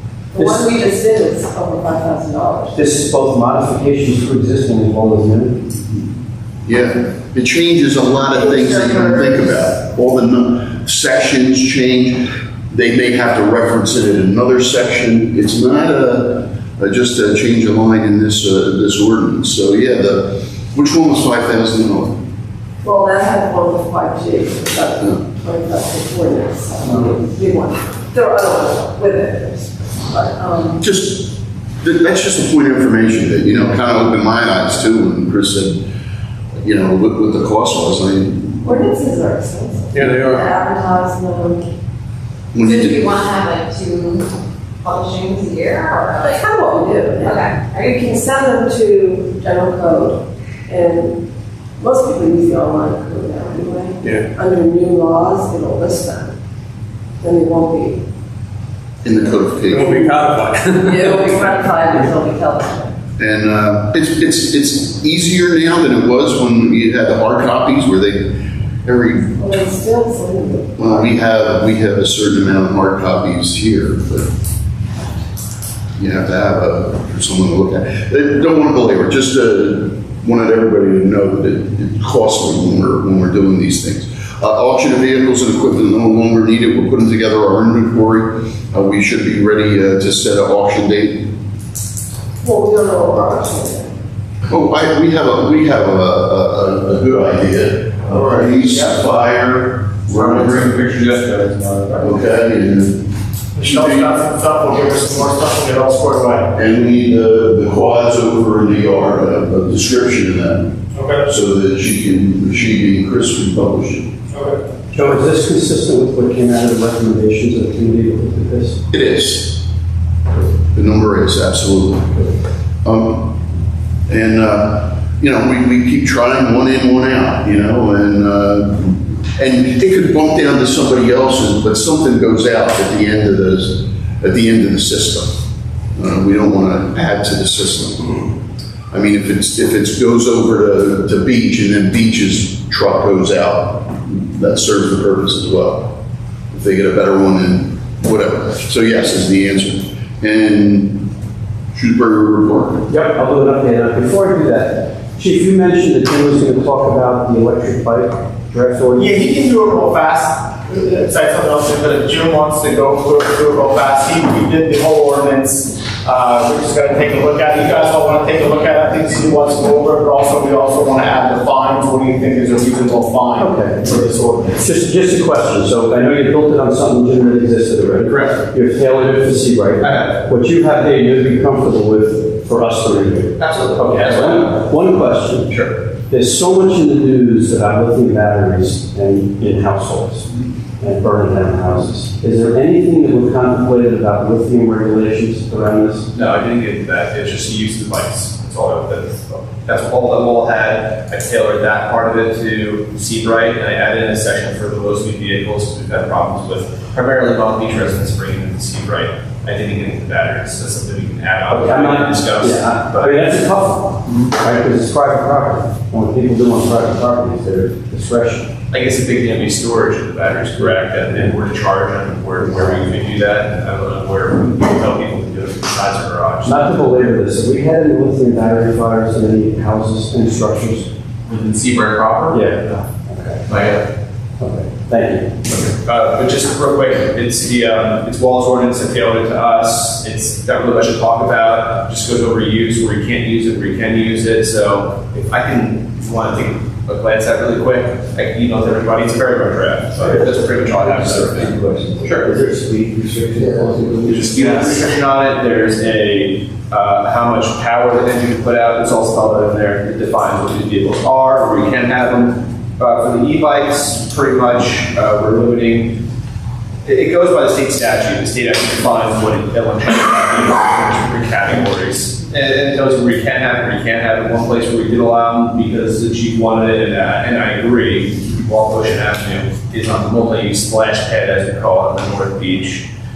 The one we just did is over five thousand dollars. This is both modifications to existing as well as new. Yeah, it changes a lot of things that you don't think about. All the num- sections change, they may have to reference it in another section. It's not a, a- just a change of line in this, uh, this ordinance. So yeah, the, which one was five thousand dollars? Well, that had one with five G, but twenty-five to forty, so we won. There are other ones with it, but, um, Just, th- that's just a point of information that, you know, kind of opened my eyes too when Chris said, you know, what, what the cost was. I mean, ordinances are expensive. Yeah, they are. Advertise them, when you So do did- you want to have like two publishings a year or like, like? kind of what we do. Okay. You can send them to general code, and most people use the online code now anyway. Yeah. Under new laws, it'll list them, then it won't be. in the codification. It'll be codified. It'll be ratified until we tell them. And uh, it's, it's, it's easier now than it was when you had the hard copies where they, every, Well, it's still something. well, we have, we have a certain amount of hard copies here, but you have to have a, for someone to look at. I Don't want to belabor, just uh, wanted everybody to know that it costs me when we're, when we're doing these things. Uh, Auction of vehicles and equipment no longer needed, we're putting together our inventory. Uh, We should be ready uh, to set an auction date Well, we don't know what our options are. Oh, I, we have a, we have a, a, a- a good idea. Uh, Police, fire, running, pictures yesterday. okay, and, Michelle's got some stuff, we'll give her some more stuff, we'll get it all squared away. and we need the, the quads over in the yard, a, a description of Okay, that, so that she can, she and Chris can publish it. okay. Joe, is this consistent with what came out of the recommendations of the committee that looked at this? It is. The number is, absolutely. Um, and, uh, you know, we, we keep trying one in, one out, you know, and, uh, and it could bump down to somebody else's, but something goes out at the end of the, at the end of the system. Uh, we don't want to add to the system. I mean, if it's, if it goes over to, to Beach and then Beach's truck goes out, that serves the purpose as well. If they get a better one, then whatever. So yes is the answer. And Shrewsbury report. Yep, I'll do an update. Before I do that, Chief, you mentioned that Jim was going to talk about the electric bike draft order. Yeah, he can do it real fast, it's like something else, but if Jim wants to go through it, do it real fast, he, he did the whole ordinance. Uh, we're just gonna take a look at it, you guys all wanna take a look at it, I think see what's go over, it, but also, we also wanna add the fines, what do you think is a reasonable Okay. fine for this ordinance? Just, just a question. So I know you built it on something Jim that existed already. Correct. You're tailored to see right. I have. What you have there, you'd be comfortable with for us to review. Absolutely. Okay, that's fine. One one question. Sure. There's so much in the news about lithium batteries and in households and burning down houses. Is there anything that we've contemplated about lithium regulations around this? No, I didn't get into that. It's just the use of the bikes. That's all I, that's, that's all that wall had. I tailored that part of it to Seabright and I added in a section for the low speed vehicles because we've had problems with primarily Long Beach residents bringing them to Seabright. I didn't get into the batteries. That's something we can add on I'm not- and discuss. Yeah, I I But mean, that's a tough one, right, because it's private property. And When people do on private property, it's their discretion. I guess the big thing would be storage of the batteries, correct? And and where to charge them, where, where we could do that. And I don't know where we can tell people to do it besides the garage. Not to belabor this, have we had any lithium battery fires in any houses and structures? Within Seabright proper? Yeah. Okay, Like, uh, okay, thank you. Uh, but just real quick, it's the, um, it's Wall's ordinance that failed it to us. It's not really much to talk about. Just goes over use, where you can't use it, where you can use it. So if I can, if you want to take a glance at it really quick, I can email it to everybody. It's a very rough draft. So that's pretty much all I have to say. Sure. Is there speed restrictions? There's a speed limit restriction on it. There's a, uh, how much power that engine can put out. It's all spelled out in there. It defines what these vehicles are, where you can have them. Uh, for the e-bikes, pretty much, uh, we're limiting it, it goes by the state statute. The state actually defines what it- electronic document is, different categories. And and it tells you where you can have it, where you can't have it. One place where we did allow them because the chief wanted it, and, uh, and I agree, Walt Ocean Avenue is on the multi-use splash pad, as we call it, on the North Beach.